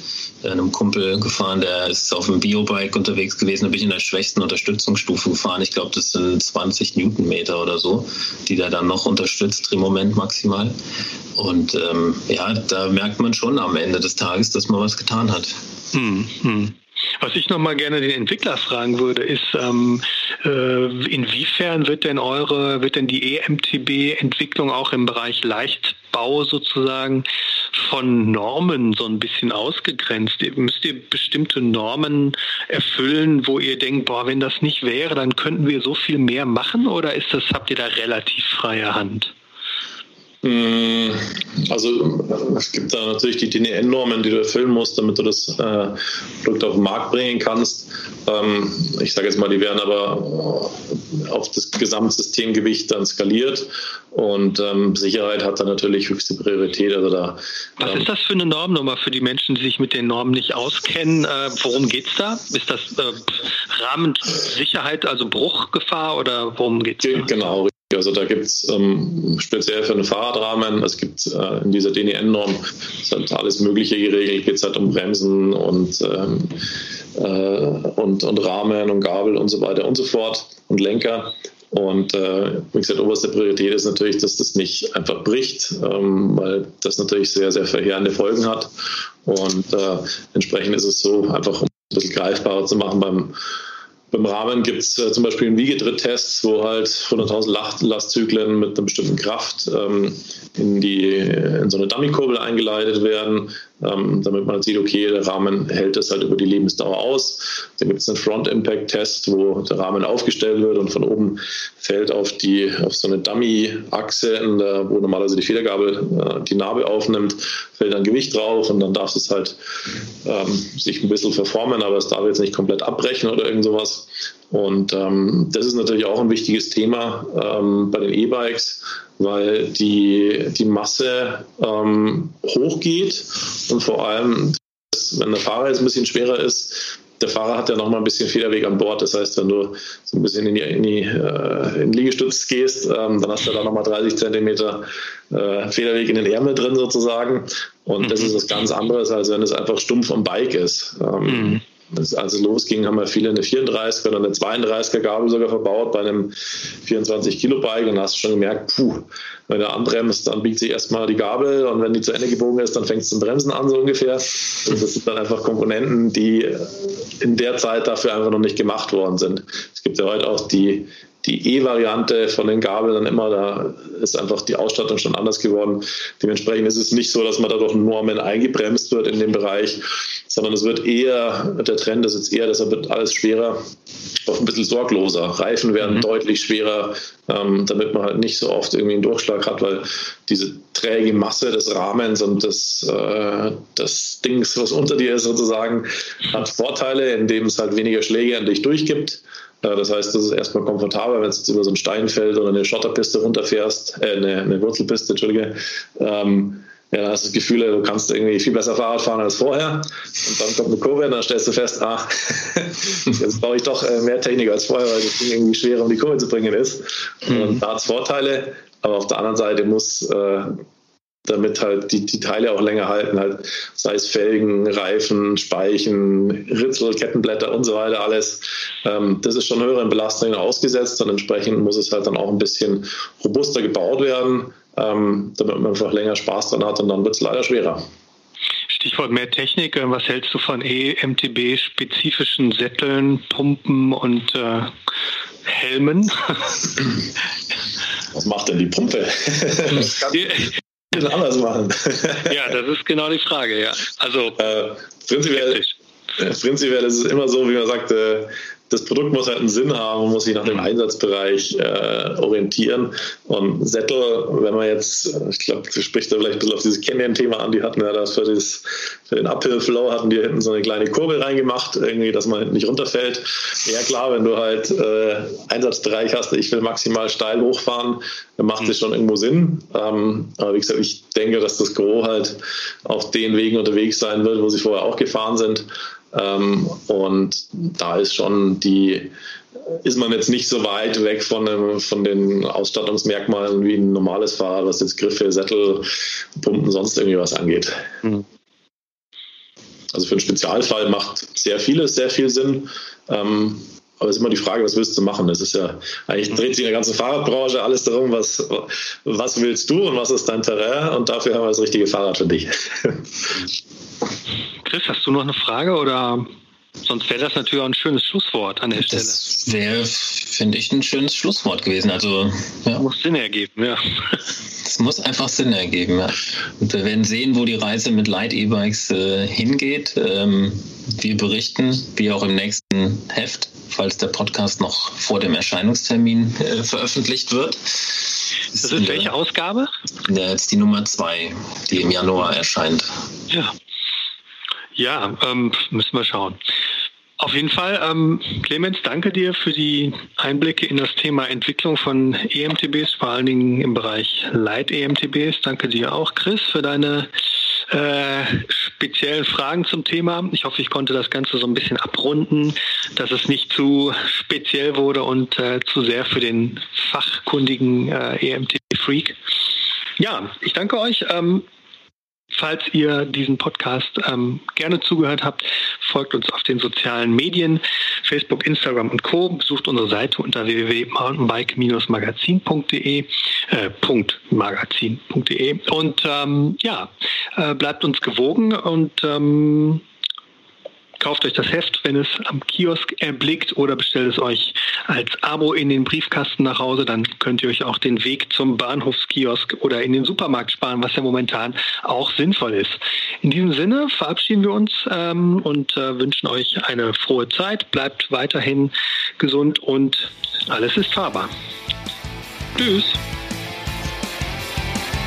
einem Kumpel gefahren, der ist auf dem Biobike unterwegs gewesen. Da bin ich in der schwächsten Unterstützungsstufe gefahren. Ich glaube, das sind 20 Newtonmeter oder so, die der dann noch unterstützt, im Moment maximal. Und ähm, ja, da merkt man schon am Ende des Tages, dass man was getan hat. Hm, hm. Was ich noch mal gerne den Entwickler fragen würde, ist, ähm, äh, inwiefern wird denn eure, wird denn die EMTB-Entwicklung auch im Bereich Leichtbau sozusagen von Normen so ein bisschen ausgegrenzt? Müsst ihr bestimmte Normen erfüllen, wo ihr denkt, boah, wenn das nicht wäre, dann könnten wir so viel mehr machen oder ist das, habt ihr da relativ freie Hand? Mm, also es gibt da natürlich die DNN-Normen, die du erfüllen musst, damit du das äh, Produkt auf den Markt bringen kannst. Ähm, ich sage jetzt mal, die werden aber auf das Gesamtsystemgewicht dann skaliert und ähm, Sicherheit hat da natürlich höchste Priorität. Also da, Was ähm, ist das für eine Norm nochmal für die Menschen, die sich mit den Normen nicht auskennen? Äh, worum geht es da? Ist das äh, Rahmensicherheit, also Bruchgefahr oder worum geht es? Genau, also da gibt es ähm, speziell für den Fahrradrahmen, es gibt äh, in dieser DNN-Norm halt alles Mögliche geregelt, geht es halt um Bremsen und, ähm, äh, und, und Rahmen und Gabel und so weiter und so fort und Lenker. Und äh, wie gesagt, oberste Priorität ist natürlich, dass das nicht einfach bricht, ähm, weil das natürlich sehr, sehr verheerende Folgen hat. Und äh, entsprechend ist es so, einfach um ein bisschen greifbarer zu machen beim beim Rahmen gibt es äh, zum Beispiel einen Wiegedritttest, wo halt 100.000 Lastzyklen mit einer bestimmten Kraft ähm, in, die, in so eine Dummykurbel eingeleitet werden ähm, damit man sieht, okay, der Rahmen hält das halt über die Lebensdauer aus. Dann gibt es einen Front-Impact-Test, wo der Rahmen aufgestellt wird und von oben fällt auf, die, auf so eine Dummy-Achse, wo normalerweise die Federgabel äh, die Narbe aufnimmt, fällt dann Gewicht drauf und dann darf es halt ähm, sich ein bisschen verformen, aber es darf jetzt nicht komplett abbrechen oder irgend sowas. Und ähm, das ist natürlich auch ein wichtiges Thema ähm, bei den E-Bikes, weil die, die Masse ähm, hochgeht und vor allem, wenn der Fahrer jetzt ein bisschen schwerer ist, der Fahrer hat ja noch mal ein bisschen Federweg an Bord. Das heißt, wenn du so ein bisschen in die, in die äh, in den Liegestütz gehst, ähm, dann hast du da noch mal 30 Zentimeter äh, Federweg in den Ärmel drin sozusagen. Und mhm. das ist was ganz anderes, als wenn es einfach stumpf am Bike ist. Ähm, mhm. Als es losging, haben wir viele eine 34er oder eine 32er Gabel sogar verbaut bei einem 24 Kilo Bike und hast schon gemerkt, puh, wenn du anbremst, dann biegt sich erstmal die Gabel und wenn die zu Ende gebogen ist, dann fängt es zum Bremsen an, so ungefähr. Und das sind dann einfach Komponenten, die in der Zeit dafür einfach noch nicht gemacht worden sind. Es gibt ja heute auch die die E-Variante von den Gabeln dann immer, da ist einfach die Ausstattung schon anders geworden. Dementsprechend ist es nicht so, dass man dadurch Normen eingebremst wird in dem Bereich, sondern es wird eher, der Trend ist jetzt eher, deshalb wird alles schwerer, auch ein bisschen sorgloser. Reifen werden mhm. deutlich schwerer, ähm, damit man halt nicht so oft irgendwie einen Durchschlag hat, weil diese träge Masse des Rahmens und des, äh, des Dings, was unter dir ist sozusagen, hat Vorteile, indem es halt weniger Schläge an dich durchgibt. Das heißt, das ist erstmal komfortabel, wenn du jetzt über so ein Steinfeld oder eine Schotterpiste runterfährst, äh, eine, eine Wurzelpiste, Entschuldige. Ähm, ja, dann hast du das Gefühl, du kannst irgendwie viel besser Fahrrad fahren als vorher. Und dann kommt eine Kurve und dann stellst du fest, ach, jetzt brauche ich doch äh, mehr Technik als vorher, weil das Ding irgendwie schwerer um die Kurve zu bringen ist. Mhm. Und da hat es Vorteile, aber auf der anderen Seite muss äh, damit halt die, die Teile auch länger halten, halt, sei es Felgen, Reifen, Speichen, Ritzel, Kettenblätter und so weiter, alles. Ähm, das ist schon höheren Belastungen ausgesetzt und entsprechend muss es halt dann auch ein bisschen robuster gebaut werden, ähm, damit man einfach länger Spaß dran hat und dann wird es leider schwerer. Stichwort mehr Technik. Äh, was hältst du von EMTB-spezifischen Sätteln, Pumpen und äh, Helmen? Was macht denn die Pumpe? kann anders machen. ja, das ist genau die Frage, ja. Also äh, prinzipiell, prinzipiell ist es immer so, wie man sagt, äh, das Produkt muss halt einen Sinn haben, muss sich nach dem Einsatzbereich äh, orientieren. Und Sättel, wenn man jetzt, ich glaube, du sprichst da vielleicht ein bisschen auf dieses Canyon-Thema an, die hatten ja das für, dieses, für den Uphill-Flow, hatten die hinten so eine kleine Kurbel reingemacht, irgendwie, dass man nicht runterfällt. Ja klar, wenn du halt äh, Einsatzbereich hast, ich will maximal steil hochfahren, dann macht mhm. das schon irgendwo Sinn. Ähm, aber wie gesagt, ich denke, dass das Gros halt auf den Wegen unterwegs sein wird, wo sie vorher auch gefahren sind. Ähm, und da ist schon die, ist man jetzt nicht so weit weg von, dem, von den Ausstattungsmerkmalen wie ein normales Fahrrad, was jetzt Griffe, Sättel, Pumpen, sonst irgendwie was angeht. Mhm. Also für einen Spezialfall macht sehr vieles sehr viel Sinn. Ähm, aber es ist immer die Frage, was willst du machen? Das ist ja, eigentlich dreht sich in der ganzen Fahrradbranche alles darum, was, was willst du und was ist dein Terrain? Und dafür haben wir das richtige Fahrrad für dich. Chris, hast du noch eine Frage oder sonst wäre das natürlich auch ein schönes Schlusswort an der Stelle. Das wäre, finde ich, ein schönes Schlusswort gewesen. Also ja. muss Sinn ergeben, ja. Es muss einfach Sinn ergeben, ja. Und wir werden sehen, wo die Reise mit Light E-Bikes äh, hingeht. Ähm, wir berichten, wie auch im nächsten Heft, falls der Podcast noch vor dem Erscheinungstermin äh, veröffentlicht wird. Das ist welche Ausgabe? Ja, jetzt die Nummer zwei, die im Januar erscheint. Ja, ja, ähm, müssen wir schauen. Auf jeden Fall, ähm, Clemens, danke dir für die Einblicke in das Thema Entwicklung von EMTBs, vor allen Dingen im Bereich Leit-EMTBs. Danke dir auch, Chris, für deine äh, speziellen Fragen zum Thema. Ich hoffe, ich konnte das Ganze so ein bisschen abrunden, dass es nicht zu speziell wurde und äh, zu sehr für den fachkundigen äh, EMTB-Freak. Ja, ich danke euch. Ähm, Falls ihr diesen Podcast ähm, gerne zugehört habt, folgt uns auf den sozialen Medien, Facebook, Instagram und Co. Besucht unsere Seite unter www.mountainbike-magazin.de äh, .magazin.de und ähm, ja, äh, bleibt uns gewogen und ähm, Kauft euch das Heft, wenn es am Kiosk erblickt oder bestellt es euch als Abo in den Briefkasten nach Hause. Dann könnt ihr euch auch den Weg zum Bahnhofskiosk oder in den Supermarkt sparen, was ja momentan auch sinnvoll ist. In diesem Sinne verabschieden wir uns ähm, und äh, wünschen euch eine frohe Zeit. Bleibt weiterhin gesund und alles ist fahrbar. Tschüss.